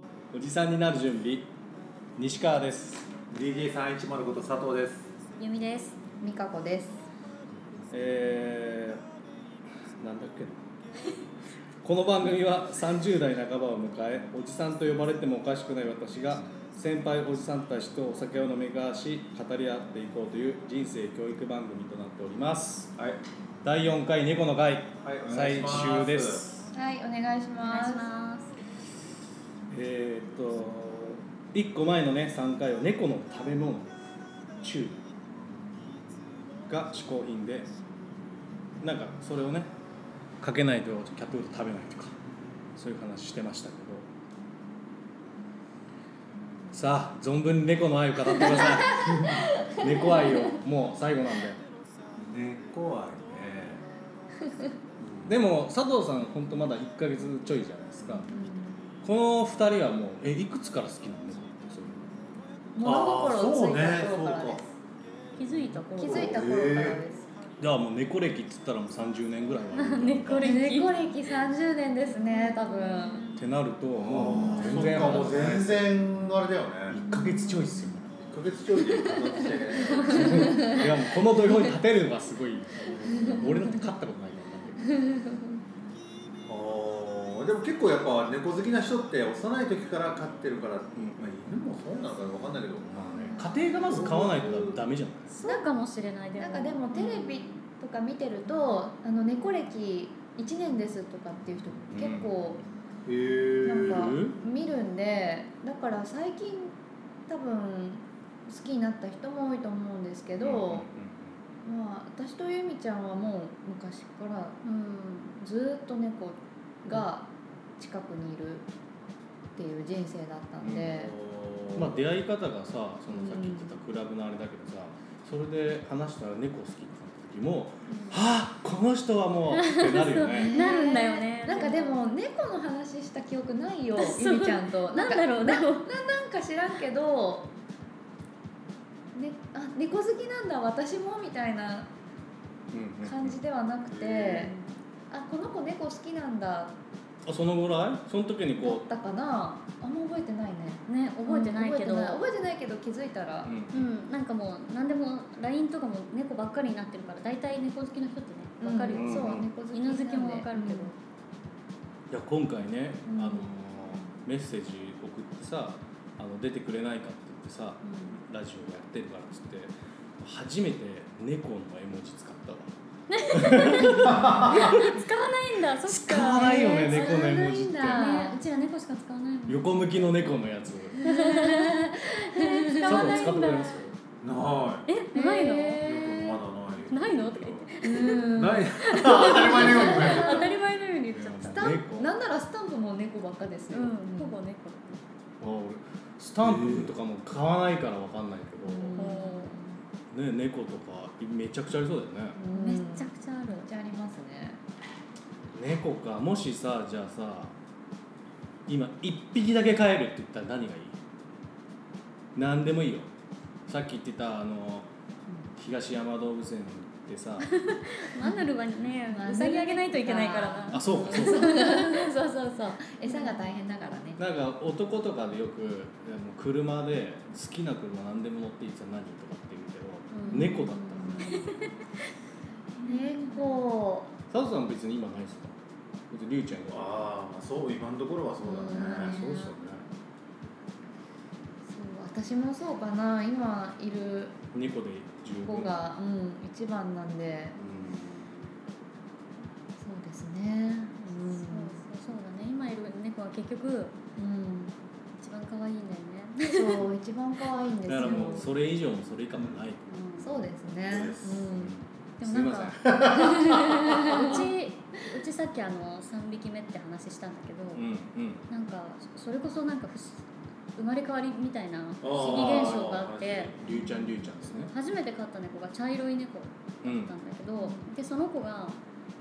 おじさんになる準備西川です DJ 三一丸こと佐藤です。ゆみです。みかこです。えー、なんだっけなこの番組は30代半ばを迎えおじさんと呼ばれてもおかしくない私が先輩おじさんたちとお酒を飲み交わし語り合っていこうという人生教育番組となっておりますはい。第4回猫の会、お願最いします終ですはい、お願いします。えー、っと1個前のね3回は猫の食べ物チューが嗜好品でなんかそれをねかけないとキャットフード食べないとかそういう話してましたけどさあ存分に猫の愛を語ってください猫愛をもう最後なんで猫愛ね。でも佐藤さん本当まだ1ヶ月ちょいじゃないですかこの2人はもうえいくつから好きなの猫ってそれ物心ついた頃かあらーそうねです。気づいた頃気からづいた頃からです。じゃあもう猫歴っつったらもう30年ぐらいはある猫歴猫歴三十年ですね、多分。ってなるとももう全う然全然わかんなもうい全然あれだよね。 1ヶ月ちょいっすよ一ヶ月ちょいで片付けないいやもうこの土俵に立てるのがすごい俺なんて勝ったことないからなんであーでも結構やっぱ猫好きな人って幼い時から飼ってるから、まあ犬もそうなのかわかんないけど。家庭がまず買わないとダメじゃないそうかもしれないでもなんかでもテレビとか見てると、あの猫歴一年ですとかっていう人結構へなんーかう見るんで、だから最近多分好きになった人も多いと思うんですけうんうんど、まあ私とゆみちゃんはもう昔からうんずーっと猫が近くにいるっていう人生だったんで、うんまあ出会い方がさそのさっき言ってたクラブのあれだけどさそれで話したら猫好きってなった時も「はあこの人はもう」ってなるよ ねなるんだよねなんかでも猫の話した記憶ない よそうゆみちゃん となんかだろうでなもなんか知らんけど、ね、あ猫好きなんだ私もみたいなうんうん感じではなくて、あこの子猫好きなんだあそのぐらいその時にだっこたかなあんま覚えてないねね覚えてないけどうん覚えてない覚えてないけど気づいたら、う、うんうんなんかもう何でも LINE とかも猫ばっかりになってるから大体猫好きの人ってねわかるようんそううん猫好き犬好きもわかるけどいや今回ね、うんあのーメッセージ送ってさあの出てくれないかって言ってさラジオやってるからっつって初めて猫の絵文字使ったわ使わないんだそっ使かわないよねえー猫の絵文字って使わないんだねうちら猫しか使わ ないもん横向きの猫のやつ使佐わな藤い使ってくんだれますない。えないのへ猫ーまだないない。のとか言ってうんない。当たり前のようにね。当たり前のように言っちゃったスタン猫なんならスタンプも猫ばっかですよ、うんほほぼぼ猫あ俺スタンプとかも買わないからわかんないけど、ね、猫とかめちゃくちゃありそうだよねめめっちちゃゃくちゃあるくちゃありますね猫かもしさじゃあさ今一匹だけ飼えるって言ったら何がいい何でもいいよさっき言ってたあの東山動物園ってさマヌルはねマヌルうさぎあげないといけないからあ なそうかそうかそうそうそう餌が大変だからねなんか男とかでよくあの車で好きな車何でも乗っていいって言ったら何とかって言うけど、猫だった猫ら佐藤さんは別に今ないですか別にりゅうちゃんがああ、まあそう今のところはそうだね。そうですよねそう私もそうかな今いる猫で十子分が、うん、一番なんでそうですねそうそうそうだね今いる猫は結局う一番可愛いんだよねん、うん、そう一番可愛いんうん、だですかよらもうそれ以上もそれ以下もない、そうですねですですもいなんまかせんうちうちさっきあの3匹目って話したんだけど、うんうんなんかそれこそなんか不思生まれ変わりみたいな不思議現象があってりゅうちゃんりゅうちゃんですね初めて飼った猫が茶色い猫うだったんだけど、でその子が